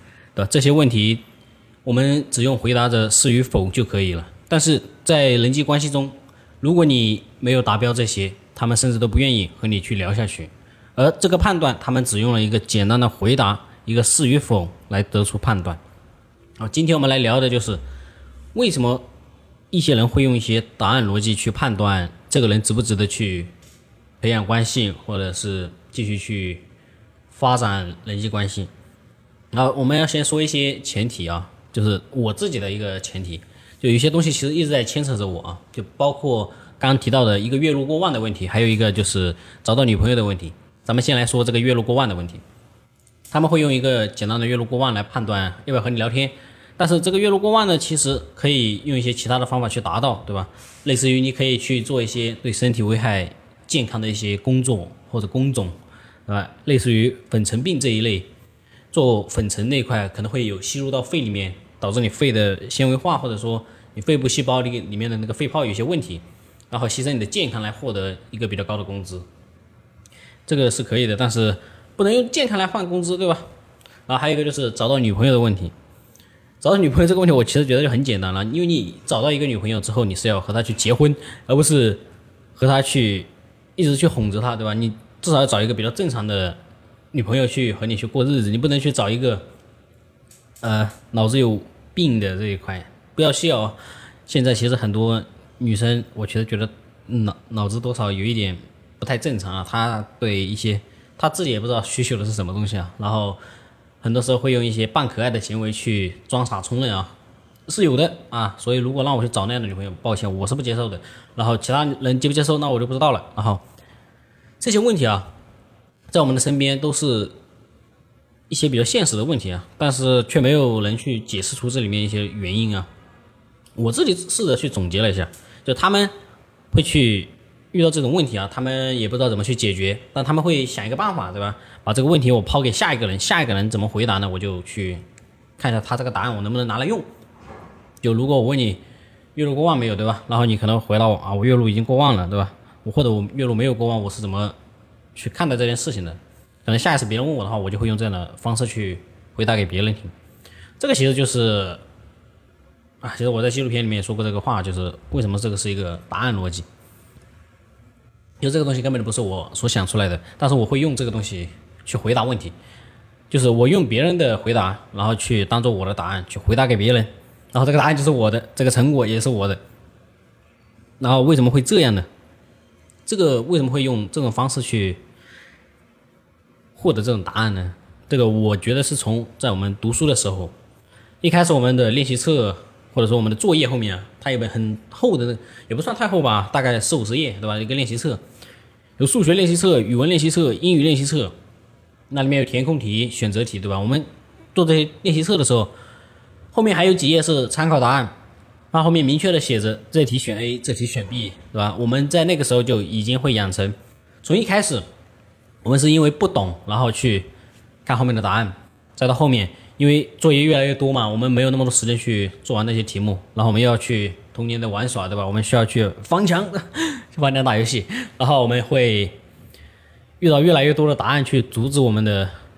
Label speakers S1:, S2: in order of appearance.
S1: 对吧？这些问题，我们只用回答着是与否就可以了。但是在人际关系中，如果你没有达标这些，他们甚至都不愿意和你去聊下去。而这个判断，他们只用了一个简单的回答，一个是与否来得出判断。好，今天我们来聊的就是为什么一些人会用一些答案逻辑去判断这个人值不值得去培养关系，或者是继续去发展人际关系。然后，我们要先说一些前提啊，就是我自己的一个前提，就有些东西其实一直在牵扯着我啊，就包括刚刚提到的一个月入过万的问题，还有一个就是找到女朋友的问题。咱们先来说这个月入过万的问题，他们会用一个简单的月入过万来判断要不要和你聊天，但是这个月入过万呢，其实可以用一些其他的方法去达到，对吧？类似于你可以去做一些对身体危害、健康的一些工作或者工种，对吧？类似于粉尘病这一类。做粉尘那块可能会有吸入到肺里面，导致你肺的纤维化，或者说你肺部细胞里里面的那个肺泡有些问题，然后牺牲你的健康来获得一个比较高的工资，这个是可以的，但是不能用健康来换工资，对吧？然后还有一个就是找到女朋友的问题，找到女朋友这个问题，我其实觉得就很简单了，因为你找到一个女朋友之后，你是要和她去结婚，而不是和她去一直去哄着她，对吧？你至少要找一个比较正常的。女朋友去和你去过日子，你不能去找一个，呃，脑子有病的这一块，不要笑。现在其实很多女生，我其实觉得脑脑子多少有一点不太正常啊。她对一些她自己也不知道需求的是什么东西啊，然后很多时候会用一些扮可爱的行为去装傻充愣啊，是有的啊。所以如果让我去找那样的女朋友，抱歉，我是不接受的。然后其他人接不接受，那我就不知道了。然后这些问题啊。在我们的身边都是一些比较现实的问题啊，但是却没有人去解释出这里面一些原因啊。我自己试着去总结了一下，就他们会去遇到这种问题啊，他们也不知道怎么去解决，但他们会想一个办法，对吧？把这个问题我抛给下一个人，下一个人怎么回答呢？我就去看一下他这个答案我能不能拿来用。就如果我问你月入过万没有，对吧？然后你可能回答我啊，我月入已经过万了，对吧？或者我月入没有过万，我是怎么？去看待这件事情的，可能下一次别人问我的话，我就会用这样的方式去回答给别人听。这个其实就是啊，其实我在纪录片里面也说过这个话，就是为什么这个是一个答案逻辑？因为这个东西根本就不是我所想出来的，但是我会用这个东西去回答问题，就是我用别人的回答，然后去当做我的答案去回答给别人，然后这个答案就是我的，这个成果也是我的。然后为什么会这样呢？这个为什么会用这种方式去？获得这种答案呢？这个我觉得是从在我们读书的时候，一开始我们的练习册或者说我们的作业后面，它有本很厚的，也不算太厚吧，大概四五十页，对吧？一个练习册，有数学练习册、语文练习册、英语练习册，那里面有填空题、选择题，对吧？我们做这些练习册的时候，后面还有几页是参考答案，那后面明确的写着这题选 A，这题选 B，对吧？我们在那个时候就已经会养成，从一开始。我们是因为不懂，然后去看后面的答案，再到后面，因为作业越来越多嘛，我们没有那么多时间去做完那些题目，然后我们又要去童年的玩耍，对吧？我们需要去翻墙，去翻墙打游戏，然后我们会遇到越来越多的答案去阻止我们的，